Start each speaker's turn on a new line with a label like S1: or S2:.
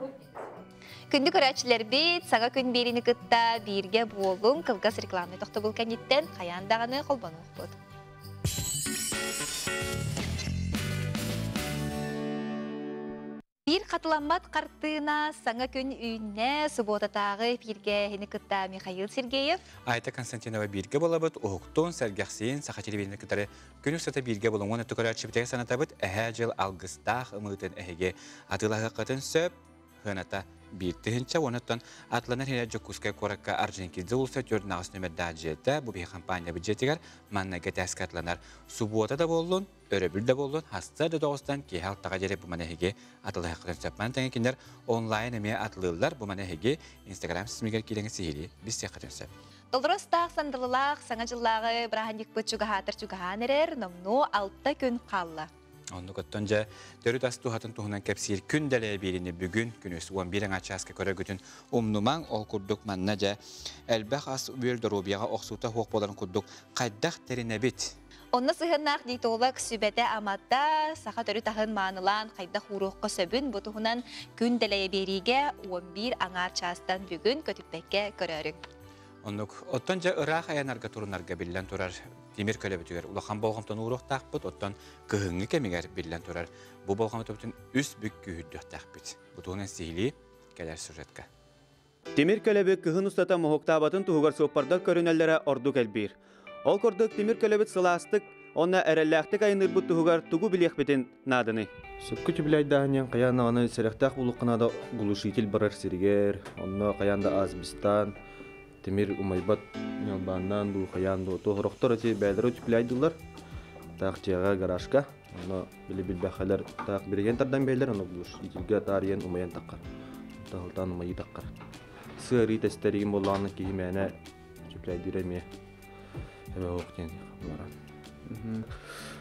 S1: Күнді көрәтшілер бит, саңа күн беріні кытта бирге болун кылгас рекламный тоқты бұл кәнеттен қаяндағаны қолбаны ұқпыд. Бир қатыламмат қартына саңа күн үйіне субботатағы бирге хені кытта Михаил Сергеев.
S2: Айта Константинова бирге болабыт, оғуқтон сәргәқсейін сақа телевизионы кітары күн үстата бирге болуң, оны түкірәтші бітегі санатабыт, әхә жыл алғыстақ сөп, хыната биттihинча онуттан атланар хине жокускай коракка арженкизе улса төрнагыс нөмер даджета бу бей компания бюджетигер маннага таскатланар суббота да боллун өрөбүл да боллун хаста да догустан кехал тага жере бу манехиге атылай кытын сөпман таңы киндер онлайн эме атлылар бу манехиге инстаграм сисмигер килеңе сихили біз се кытын сөп
S1: Долдыростақ сандылылақ саңа жыллағы брахандик бұт чугахатыр чугахан эрер номну алта күн қалла.
S2: Онны көттөн же төрү тасту хатын туһунан кепсир күн дәле биrini бүгүн күнүс 11 ачаска көрө күтүн умнумаң ол курдук манна же элбэх ас курдук кайдах теринебит
S1: Онна сыһыннаах диетолог аматта саха төрү тахын маанылан кайда сөбүн бутуһунан күн бериге 11 аңар частан бүгүн көтүкпекке көрөрүң.
S2: Оннук оттон же ыраах аянарга турунарга биллен турар тимир көлөбүтүгер улахан болгомтон уруктаакпыт оттон кыһыңы кемигер биллен турар бу болгомтон үс бүк күүһүддөхтаакпыт бутуунан сихили келер сюжетка.
S3: Тимир көлөбү кыһын устата моһуктаабатын туһугар суоппардар көрүнэллэре орду кэлбиир. Ол кордук тимир көлөбүт сылаастык, онна эреллээхтик айынырбыт туһугар тугу билиэхбитин наадыны.
S4: Сөккү түбілайдағынен қаянағаны сәріқтақ ұлыққынада гулушитил барар сиригер, онно қаянда азбистан, темир умайбат мелбаннан ду қаянды ото хороқтор өте бәлдері түбілайдылар. Тақ жеға гаражка, тардан умаян таққар. Сыры тестереген болағаны кеймәне түбілайдыреме. Әбә оқтен баран.